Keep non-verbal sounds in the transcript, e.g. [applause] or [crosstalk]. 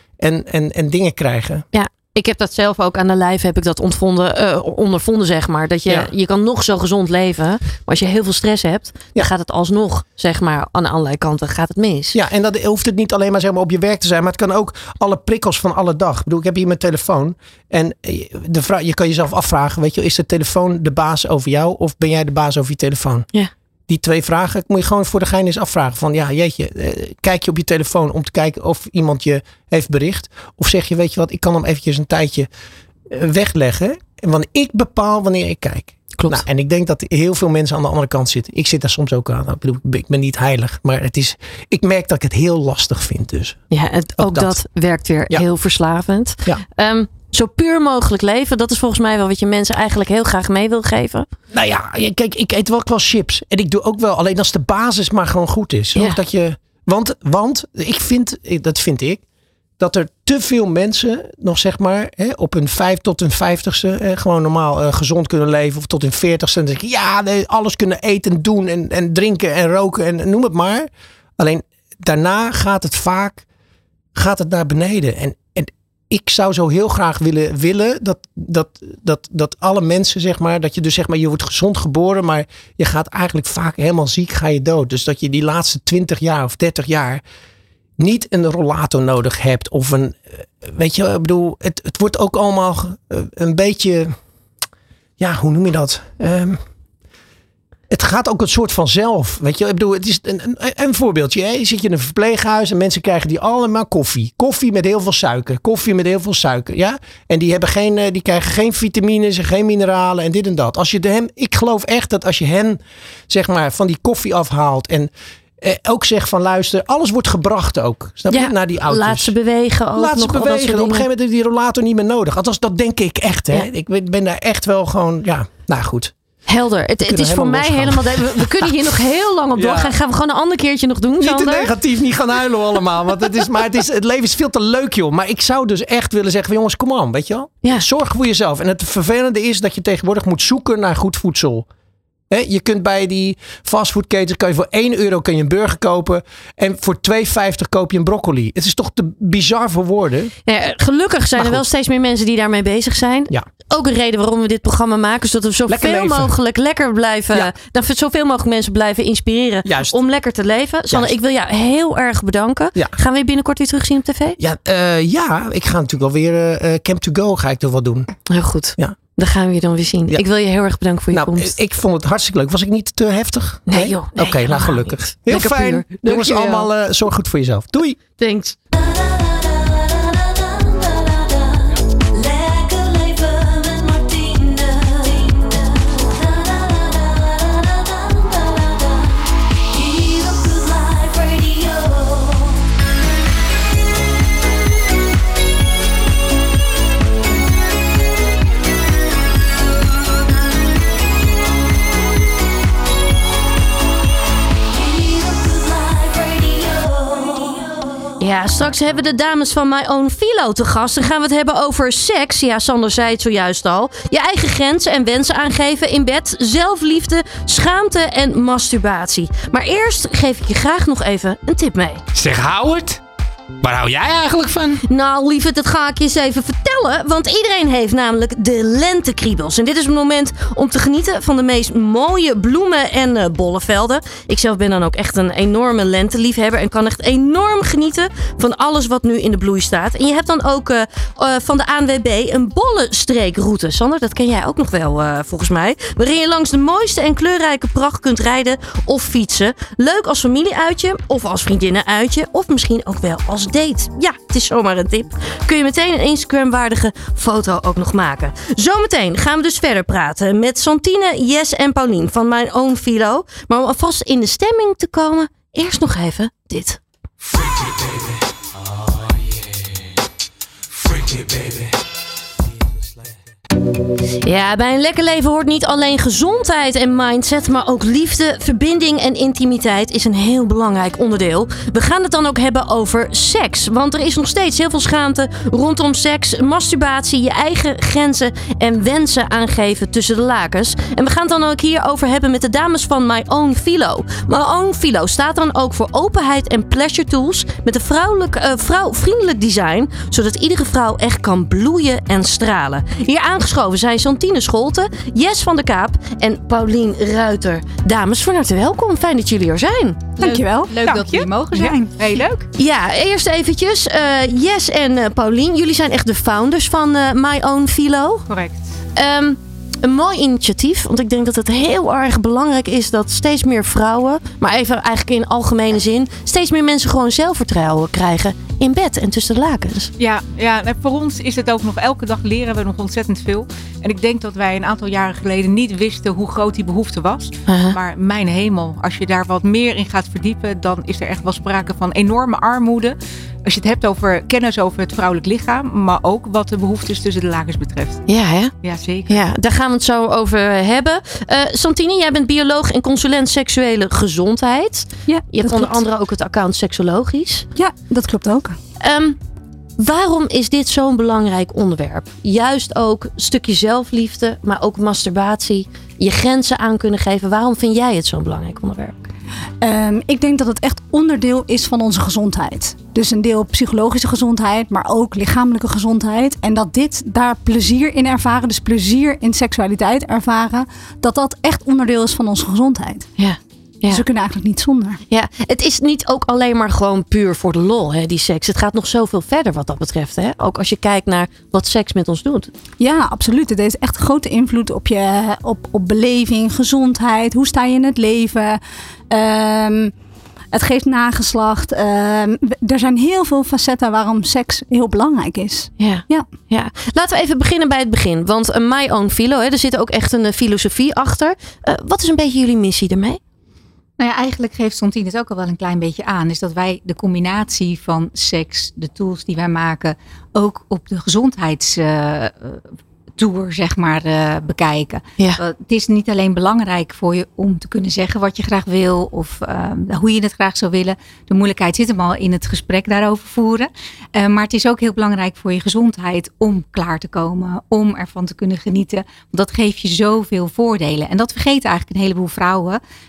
en, en, en dingen krijgen. Ja, ik heb dat zelf ook aan de lijf heb ik dat ontvonden, eh, ondervonden, zeg maar. Dat je, Ja. je kan nog zo gezond leven. Maar als je heel veel stress hebt, dan gaat het alsnog, zeg maar, aan allerlei kanten gaat het mis. Ja, en dat hoeft het niet alleen maar, zeg maar op je werk te zijn, maar het kan ook alle prikkels van alle dag. Ik bedoel, ik heb hier mijn telefoon en eh, de vraag, je kan jezelf afvragen, weet je, is de telefoon de baas over jou of ben jij de baas over je telefoon? Ja. Die twee vragen moet je gewoon voor de gein eens afvragen. Van ja, jeetje, eh, kijk je op je telefoon om te kijken of iemand je heeft bericht? Of zeg je, weet je wat, ik kan hem eventjes een tijdje eh, wegleggen. En wanneer ik bepaal wanneer ik kijk. Klopt. Nou, en ik denk dat heel veel mensen aan de andere kant zitten. Ik zit daar soms ook aan. Ik bedoel, ik ben- niet heilig. Maar het is, ik merk dat ik het heel lastig vind dus. Ja, het, ook, Ook dat. dat. werkt weer Ja. heel verslavend. Ja. Ehm, zo puur mogelijk leven, dat is volgens mij wel wat je mensen eigenlijk heel graag mee wil geven. Nou ja, kijk, ik eet wel wel chips. En ik doe ook wel, alleen als de basis maar gewoon goed is. Ja. Dat je, want, want ik vind, dat vind ik, dat er te veel mensen nog zeg maar hè, op hun vijf tot hun vijftigste hè, gewoon normaal eh, gezond kunnen leven. Of tot hun veertigste. En ik, ja, nee, alles kunnen eten, doen en, en drinken en roken en noem het maar. Alleen daarna gaat het vaak gaat het naar beneden. En, en ik zou zo heel graag willen, willen dat, dat, dat, dat alle mensen, zeg maar, dat je dus zeg maar, je wordt gezond geboren, maar je gaat eigenlijk vaak helemaal ziek, ga je dood. Dus dat je die laatste 20 jaar of 30 jaar niet een rollator nodig hebt. Of een, eh, weet je, ik bedoel, het, het wordt ook allemaal eh, een beetje, ja, hoe noem je dat? Ehm, het gaat ook een soort van zelf. Weet je, ik bedoel, het is een, een, een voorbeeldje. Hè? Je zit je in een verpleeghuis en mensen krijgen die allemaal koffie. Koffie met heel veel suiker. Koffie met heel veel suiker. Ja? En die, hebben geen, eh, die krijgen geen vitamines en geen mineralen en dit en dat. Als je de hem, ik geloof echt dat als je hen zeg maar, van die koffie afhaalt en eh, ook zeg van luister, alles wordt gebracht ook. Snap je? Ja, Naar die auto's. Laat ze bewegen ook. Laat ze nog, bewegen. Op een gegeven moment is die rollator niet meer nodig. Althans, dat denk ik echt. Hè? Ja. Ik ben daar echt wel gewoon, ja, nou goed. Helder. Het, het is voor mij losgaan. helemaal... We, we kunnen hier nog heel lang op [laughs] Ja. doorgaan. Gaan we gewoon een ander keertje nog doen, Niet te negatief, niet gaan huilen allemaal. Want het, is, maar het, is, het leven is veel te leuk, joh. Maar ik zou dus echt willen zeggen, jongens, kom aan, weet je wel? Ja. Zorg voor jezelf. En het vervelende is dat je tegenwoordig moet zoeken naar goed voedsel. Je kunt bij die fastfoodketens kan je voor 1 euro kun je een burger kopen. En voor 2,50 koop je een broccoli. Het is toch te bizar voor woorden. Ja, gelukkig zijn er wel steeds meer mensen die daarmee bezig zijn. Ja. Ook een reden waarom we dit programma maken. Zodat we zoveel mogelijk lekker blijven. Ja. Dat we zoveel mogelijk mensen blijven inspireren. Juist. Om lekker te leven. Juist. ik wil jou heel erg bedanken. Ja. Gaan we je binnenkort weer terugzien op tv? Ja, eh, ja ik ga natuurlijk alweer eh, eh, Camp to Go ga ik toch wel doen. Heel goed. Ja. Dan gaan we je dan weer zien. Ja. Ik wil je heel erg bedanken voor je Nou, komst. ik vond het hartstikke leuk. Was ik niet te heftig? Nee, joh. Nee, Oké, nou gelukkig. Heel Lekker fijn. Jongens, allemaal eh, zorg goed voor jezelf. Doei. Thanks. Ja, straks hebben de dames van My Own Philo te gast. Dan gaan we het hebben over seks. Ja, Sander zei het zojuist al. Je eigen grenzen en wensen aangeven in bed. Zelfliefde, schaamte en masturbatie. Maar eerst geef ik je graag nog even een tip mee. Zeg Howard, waar hou jij eigenlijk van? Nou, lieverd, dat ga ik je eens even vertellen. Want iedereen heeft namelijk de lentekriebels. En dit is het moment om te genieten van de meest mooie bloemen en eh, bollenvelden. Ik zelf ben dan ook echt een enorme lenteliefhebber. En kan echt enorm genieten van alles wat nu in de bloei staat. En je hebt dan ook eh, eh, van de ANWB een bollenstreekroute. Sander, dat ken jij ook nog wel volgens mij. Waarin je langs de mooiste en kleurrijke pracht kunt rijden of fietsen. Leuk als familieuitje of als vriendinnenuitje. Of misschien ook wel als date. Ja, het is zomaar een tip. Kun je meteen een Instagram-waardige foto ook nog maken. Zometeen gaan we dus verder praten met Santine, Jess en Paulien van mijn Own Philo. Maar om alvast in de stemming te komen, eerst nog even dit. Ja, bij een lekker leven hoort niet alleen gezondheid en mindset, maar ook liefde, verbinding en intimiteit is een heel belangrijk onderdeel. We gaan het dan ook hebben over seks, want er is nog steeds heel veel schaamte rondom seks, masturbatie, je eigen grenzen en wensen aangeven tussen de lakens. En we gaan het dan ook hierover hebben met de dames van My Own Philo. My Own Philo staat dan ook voor openheid en pleasure tools met een vrouwelijk, eh, vrouwvriendelijk design, zodat iedere vrouw echt kan bloeien en stralen. Hier aangeschoven zijn Santine Scholten, Jes van der Kaap en Paulien Ruiter. Dames, van harte welkom. Fijn dat jullie er zijn. Dankjewel. Leuk Dank dat hier mogen zijn. Heel leuk. Ja, eerst eventjes. eh Jes en eh, Paulien, jullie zijn echt de founders van eh, My Own Philo. Correct. Ehm, een mooi initiatief, want ik denk dat het heel erg belangrijk is dat steeds meer vrouwen, maar even eigenlijk in algemene zin, steeds meer mensen gewoon zelfvertrouwen krijgen in bed en tussen de lakens. Ja, ja, en voor ons is het ook nog elke dag leren we nog ontzettend veel. En ik denk dat wij een aantal jaren geleden niet wisten hoe groot die behoefte was. Maar mijn hemel, als je daar wat meer in gaat verdiepen, dan is er echt wel sprake van enorme armoede. Als je het hebt over kennis over het vrouwelijk lichaam, maar ook wat de behoeftes tussen de lakens betreft. Ja, hè? Ja, zeker. Ja, daar gaan we het zo over hebben. Eh Santine, jij bent bioloog en consulent seksuele gezondheid. Ja, Je hebt onder andere ook het account Seksologisch. Ja, dat klopt ook. Ehm, waarom is dit zo'n belangrijk onderwerp? Juist ook een stukje zelfliefde, maar ook masturbatie. Je grenzen aan kunnen geven. Waarom vind jij het zo'n belangrijk onderwerp? Ehm, ik denk dat het echt onderdeel is van onze gezondheid. Dus een deel psychologische gezondheid, maar ook lichamelijke gezondheid. En dat dit daar plezier in ervaren, dus plezier in seksualiteit ervaren, dat dat echt onderdeel is van onze gezondheid. Ja. Ja. Dus we kunnen eigenlijk niet zonder. ja, het is niet ook alleen maar gewoon puur voor de lol, hè, die seks. Het gaat nog zoveel verder wat dat betreft. Hè? Ook als je kijkt naar wat seks met ons doet. Ja, absoluut. Het heeft echt grote invloed op je op, op beleving, gezondheid. Hoe sta je in het leven? Ehm, het geeft nageslacht. Ehm, er zijn heel veel facetten waarom seks heel belangrijk is. Ja. Ja. ja. Laten we even beginnen bij het begin. Want eh, My Own Philo, hè, er zit ook echt een eh, filosofie achter. Eh, wat is een beetje jullie missie ermee? Nou ja, eigenlijk geeft Santine het ook al wel een klein beetje aan. Is dat wij de combinatie van seks, de tools die wij maken, ook op de gezondheidstour, zeg maar, eh, bekijken. Ja. Uh, het is niet alleen belangrijk voor je om te kunnen zeggen wat je graag wil of uh, hoe je het graag zou willen. De moeilijkheid zit hem al in het gesprek daarover voeren. Uh, maar het is ook heel belangrijk voor je gezondheid om klaar te komen, om ervan te kunnen genieten. Want dat geeft je zoveel voordelen. En dat vergeten eigenlijk een heleboel vrouwen